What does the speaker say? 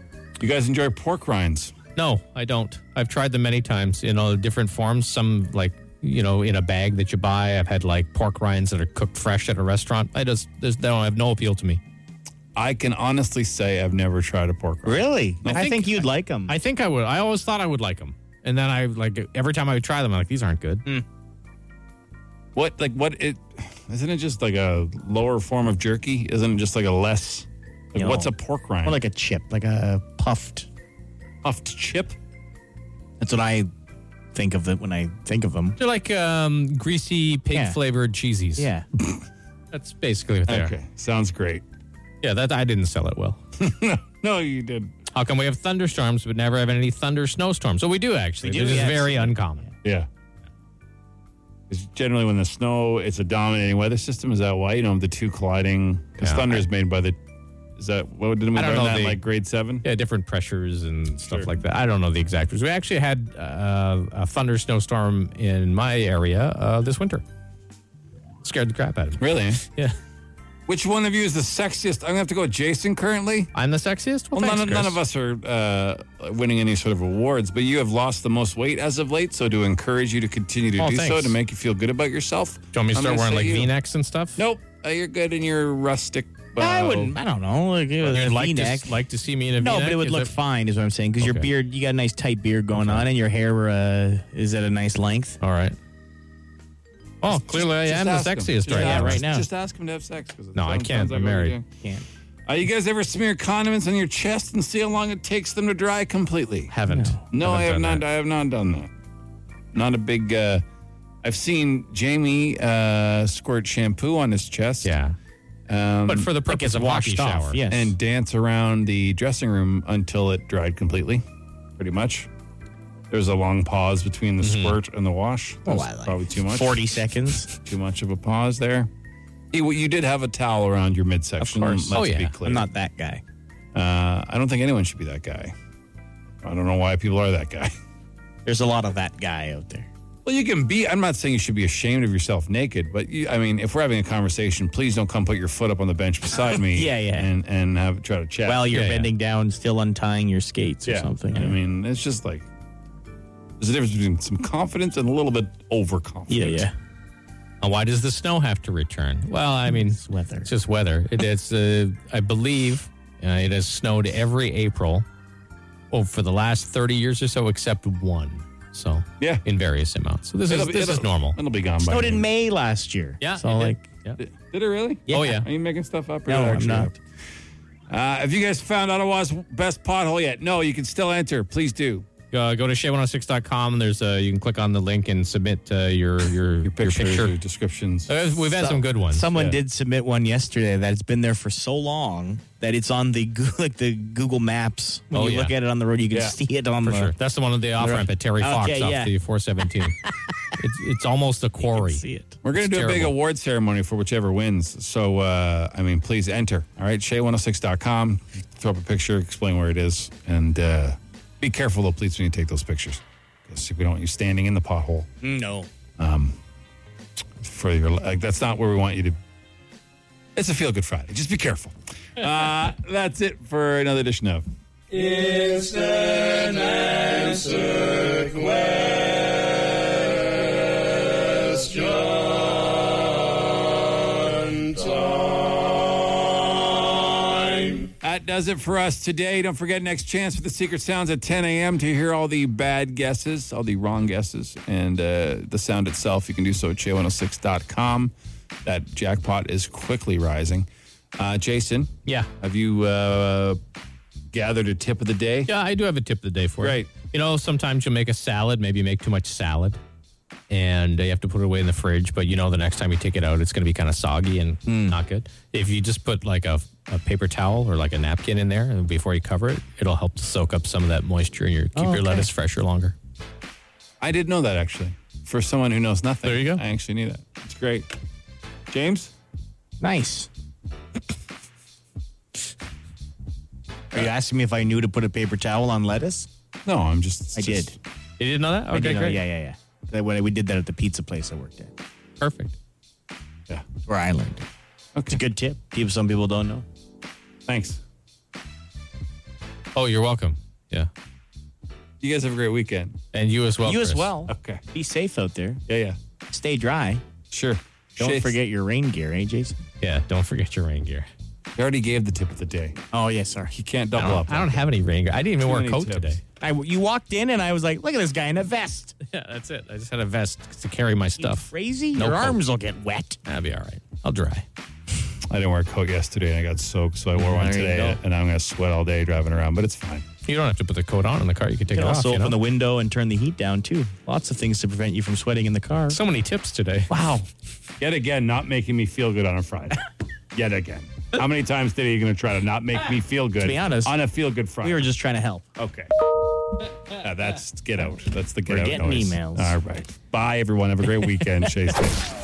You guys enjoy pork rinds? No, I don't. I've tried them many times in all different forms. Some like you know, in a bag that you buy. I've had like pork rinds that are cooked fresh at a restaurant. I just, just they don't have no appeal to me. I can honestly say I've never tried a pork rind. Really? I think you'd like them. I think I would. I always thought I would like them, and then I like every time I would try them, I'm like, these aren't Hmm. good. What like what it isn't it just like a lower form of jerky? Isn't it just like a less like No. what's a pork rind? More like a chip, like a puffed, puffed chip. That's what I think of it when I think of them. They're like um, greasy pig Yeah. flavored cheesies. Yeah. that's basically what they Okay. are. Sounds great. Yeah, that I didn't sell it well. no, you did. How come we have thunderstorms but never have any thunder snowstorms? So we do actually. We This do, is yes. very uncommon. Yeah. It's generally when the snow, it's a dominating weather system. Is that why you don't have the two colliding? Because Yeah. thunder is made by the. Is that what didn't we I don't learn know that in, the- like grade seven? Yeah, different pressures and stuff like that. I don't know the exact reasons. We actually had uh, a thunder snowstorm in my area uh, this winter. Scared the crap out of me. Really? Yeah. Which one of you is the sexiest? I'm gonna have to go with Jason currently. I'm the sexiest. Well, Well, none, thanks, none Chris. of us are uh, winning any sort of awards, but you have lost the most weight as of late. So to encourage you to continue to Oh, do so thanks. to make you feel good about yourself, do you want me to start wearing like V-necks and stuff? Nope, uh, you're good in your rustic. I bow. wouldn't. I don't know. Like, it was You'd a like to, V-neck. s- like to see me in a No, V-neck? but it would Is look fine, is what I'm saying. Because your Okay. beard, you got a nice tight beard going on, and your hair uh, is at a nice length. All right. Oh, clearly I Just am the ask him. sexiest Just right ask- now. just- Just ask him to have sex. 'cause it No, I sounds- can't. sounds I'm what you're married. doing. Can't. Uh, you guys ever smear condiments on your chest and see how long it takes them to dry completely? Haven't. No, I have Haven't not. done I have not done that. Not a big. Uh, I've seen Jamie uh, squirt shampoo on his chest. Yeah. Um, But for the purpose of washed shower. off, yes. and dance around the dressing room until it dried completely, pretty much. There was a long pause between the Mm-hmm. squirt and the wash. That Oh, was I like probably too much. 40 seconds. Too much of a pause there. You you did have a towel around your midsection. Of course. Let's Oh, yeah. be clear. I'm not that guy. Uh, I don't think anyone should be that guy. I don't know why people are that guy. There's a lot of that guy out there. Well, you can be. I'm not saying you should be ashamed of yourself naked, but you, I mean, if we're having a conversation, please don't come put your foot up on the bench beside me. Yeah, yeah. And and have try to chat While you're Yeah, yeah. bending down, still untying your skates or something. I mean, it's just like there's a difference between some confidence and a little bit overconfidence. yeah, yeah. And why does the snow have to return? Well, I mean, it's weather. It's just weather. It, it's, uh, I believe, uh, it has snowed every April, oh, for the last thirty years or so, except one. So Yeah. in various amounts. So this It'll is be- this is it'll- normal. It'll be gone by. Snowed in then. May last year. Yeah, So, it did. like, Yeah. Did it really? Oh yeah. Are you making stuff up? Or No, is it I'm actually not. happened? Uh, have you guys found Ottawa's best pothole yet? No, you can still enter. Please do. Uh, go to shay106.com. There's uh, you can click on the link and submit uh, your your your Pictures, picture. or descriptions. Uh, we've had So- some good ones. Someone Yeah. did submit one yesterday that it's been there for so long that it's on the Goo- like the Google Maps. When Oh, you yeah. look at it on the road, you can Yeah. see it on for the sure. That's the one that they off ramp at Terry uh, Okay, Fox off yeah. the 417. it's it's almost a quarry. see it. We're going to It's do a big terrible. award ceremony for whichever wins. So, uh, I mean, please enter. All right, shay106.com. Throw up a picture, explain where it is, and uh, be careful, though, please, when you take those pictures. Because we don't want you standing in the pothole Mm, No. for your like, That's not where we want you to. It's a feel good Friday. Just be careful. uh, that's it for another edition of. That does it for us today. Don't forget next chance for the secret sounds at 10 a.m. to hear all the bad guesses, all the wrong guesses, and uh, the sound itself. You can do so at j106.com. That jackpot is quickly rising. Uh, Jason, Yeah. have you uh, gathered a tip of the day? Yeah, I do have a tip of the day for you. Great. You know, sometimes you'll make a salad, maybe you make too much salad, and uh, you have to put it away in the fridge, but you know the next time you take it out, it's going to be kind of soggy and not good. If you just put like a, a paper towel or like a napkin in there and before you cover it, it'll help to soak up some of that moisture and your, keep your lettuce fresher longer. I did know that actually. For someone who knows nothing, There you go. I actually knew that. It's great. James, Nice. Are you asking me if I knew to put a paper towel on lettuce? no, I'm just. I just- did. You didn't know that? I Okay, did know- great. Yeah, yeah, yeah. That when I- we did that at the pizza place I worked at, Perfect. Yeah. where I learned. it. It's a good tip. People, some people don't know. Thanks. Oh, you're welcome. Yeah. You guys have a great weekend. And you as well. you as Chris. well. Okay. Be safe out there. Yeah, yeah. Stay dry. Sure. Don't Shit. forget your rain gear, eh, Jason? Yeah, don't forget your rain gear. You already gave the tip of the day. Oh yeah, sorry. You can't double up. I don't have any rain gear. I didn't even Too wear a many coat tips. today. I, you walked in and I was like, look at this guy in a vest. Yeah, that's it. I just had a vest to carry my stuff. Crazy? No your coat. arms will get wet. I'll be all right. I'll dry. I didn't wear a coat yesterday and I got soaked, so I wore one There you today, go. and I'm gonna sweat all day driving around, but it's fine. You don't have to put the coat on in the car. You can You take can it off. also you open know? the window and turn the heat down too. Lots of things to prevent you from sweating in the car. So many tips today. Wow. Yet again, not making me feel good on a Friday. Yet again. How many times today are you gonna try to not make me feel good? To be honest, on a feel good Friday. We were just trying to help. okay. Yeah, that's get out. That's the get We're out getting noise. emails. All right. Bye everyone. Have a great weekend, Chase.